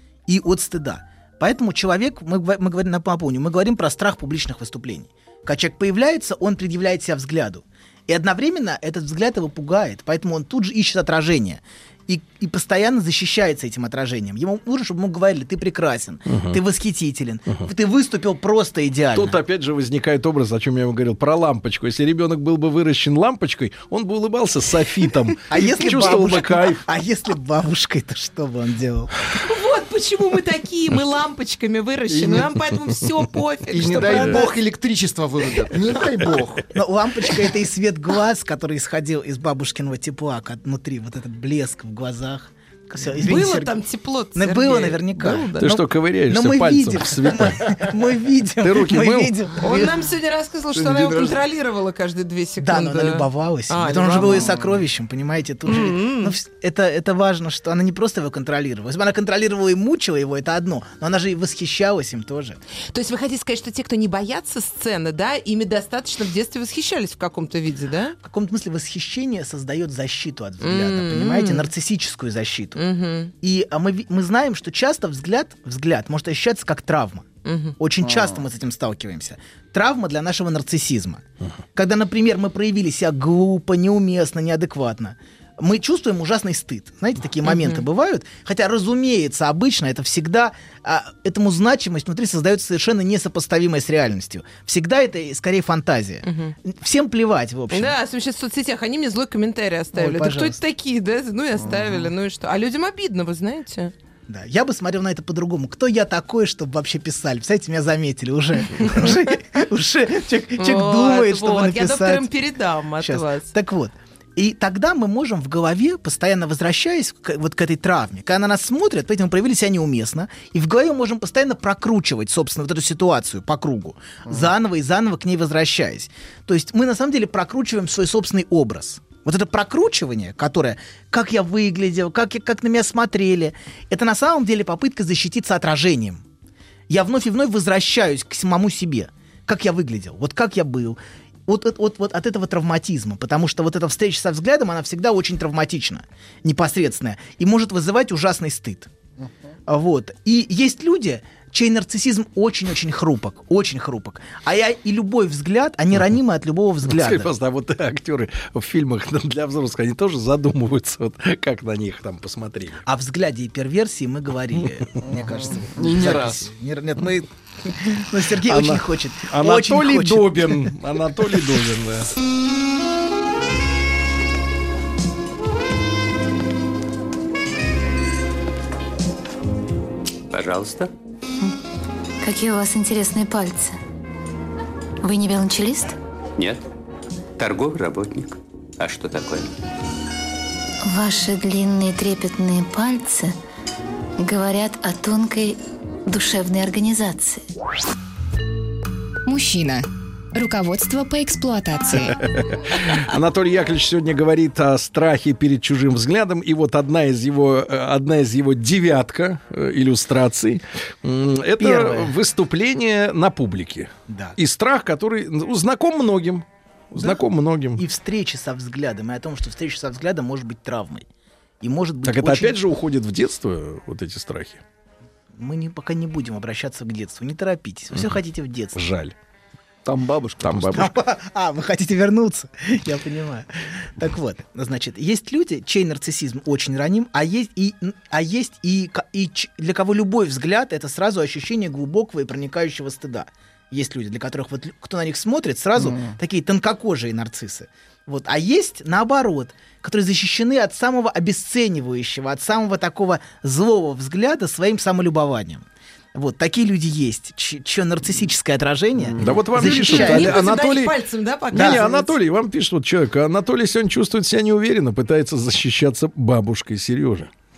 и от стыда. Поэтому человек, мы, гва- мы говорим, напомню, мы говорим про страх публичных выступлений. Когда человек появляется, он предъявляет себя взгляду. И одновременно этот взгляд его пугает, поэтому он тут же ищет отражение. и, и постоянно защищается этим отражением. Ему нужно, чтобы ему говорили, ты прекрасен, ты восхитителен, ты выступил просто идеально. Тут опять же возникает образ, о чем я вам говорил, про лампочку. Если ребенок был бы выращен лампочкой, он бы улыбался софитом. а и если чувствовал бы бабушка- кайф. А если бабушкой, то что бы он делал? Вот почему мы такие, мы лампочками выращены, нам поэтому все пофиг. И не Э, что дай правда. бог электричество вырубят. Не дай бог. Но Ну, лампочка это и свет глаз, который исходил из бабушкиного тепла, как внутри вот этот блеск в глазах. Всё, извините, Было Сергей. там тепло, Ну, Сергей? было наверняка. Было, да. Ты Но- что, ковыряешься но мы пальцем видим. в цветах? Мы видим. Ты руки мы мыл? видим. Он нам сегодня рассказывал, что она День его рождения. контролировала каждые две секунды. Да, но она любовалась. им. А, это уже было и любовалась. М-м. сокровищем, понимаете? Тут же... Ну, вс- это, это важно, что она не просто его контролировала. Если бы она контролировала и мучила его, это одно. Но она же и восхищалась им тоже. То есть вы хотите сказать, что те, кто не боятся сцены, да, ими достаточно в детстве восхищались в каком-то виде, да? В каком-то смысле восхищение создает защиту от взгляда, М, понимаете? м. Нарциссическую защиту. М-м. Мгм, И а мы, ви- мы знаем, что часто взгляд, взгляд может ощущаться как травма. мгм. Очень часто мы с этим сталкиваемся. Травма для нашего нарциссизма. Когда, например, мы проявили себя глупо, неуместно, неадекватно. Мы чувствуем ужасный стыд. Знаете, такие моменты бывают. Хотя, разумеется, обычно это всегда... а, этому значимость внутри создается совершенно несопоставимая с реальностью. Всегда это э, скорее фантазия. Всем плевать, в общем. Да, особенно сейчас в соцсетях они мне злой комментарий Ой, оставили. Да кто это пожалуйста. такие, да? Ну и оставили, ну и что? А людям обидно, вы знаете. Да, я бы смотрел на это по-другому. Кто я такой, чтобы вообще писали? Представляете, меня заметили уже. Уже, уже человек человек Вот, думает, чтобы вот, Я докторам написать. передам от Щас. вас. Так вот. И тогда мы можем в голове, постоянно возвращаясь к, вот к этой травме, когда на нас смотрят, поэтому проявили себя неуместно, и в голове мы можем постоянно прокручивать, собственно, вот эту ситуацию по кругу, заново и заново к ней возвращаясь. То есть мы на самом деле прокручиваем свой собственный образ. Вот это прокручивание, которое, как я выглядел, как, я, как на меня смотрели, это на самом деле попытка защититься отражением. Я вновь и вновь возвращаюсь к самому себе. Как я выглядел, вот как я был. Вот, от- от- вот от этого травматизма, потому что вот эта встреча со взглядом, она всегда очень травматична, непосредственная, и может вызывать ужасный стыд. Вот. И есть люди, чей нарциссизм очень-очень хрупок, очень хрупок. А я и любой взгляд, они ранимы от Ну, любого Скажи, взгляда. пожалуйста, а вот актеры в фильмах ну, для взрослых, они тоже задумываются, вот, как на них там посмотрели. О взгляде и перверсии мы говорили, мне кажется. Не- не в записи. раз. Не- Нет, мы... Но Сергей Ана- очень хочет. очень Анатолий хочет. Добин. Анатолий Добин, да. Пожалуйста. Какие у вас интересные пальцы. Вы не велончелист? Нет. Торговый работник. А что такое? Ваши длинные трепетные пальцы говорят о тонкой душевной организации. Мужчина. Руководство по эксплуатации. Анатолий Яковлевич сегодня говорит о страхе перед чужим взглядом, и вот одна из его, э, одна из его девятка э, иллюстраций м, это Первое. выступление на публике. Да. И страх, который ну, знаком многим. Знаком многим. и встречи со взглядом, и о том, что встреча со взглядом может быть травмой. И может быть Так это очень- опять же уходит в детство, э, вот эти страхи. Мы не, пока не будем обращаться к детству. Не торопитесь. Вы все хотите в детство. Жаль. Там бабушка. Там бабушка. А, вы хотите вернуться? Я понимаю. Так вот, значит, есть люди, чей нарциссизм очень раним, а есть и, а есть и, к- и ч- для кого любой взгляд — это сразу ощущение глубокого и проникающего стыда. Есть люди, для которых вот лю- кто на них смотрит, сразу Ну. такие тонкокожие нарциссы. Вот. А есть, наоборот, которые защищены от самого обесценивающего, от самого такого злого взгляда своим самолюбованием. Вот, такие люди есть, чье нарциссическое отражение Да вот вам и пишут, защищает. Али- Они позадали Анатолий- пальцем, да, Не, не, показывают? Анатолий, вам пишет вот человек. Анатолий сегодня чувствует себя неуверенно, пытается защищаться бабушкой Сережа.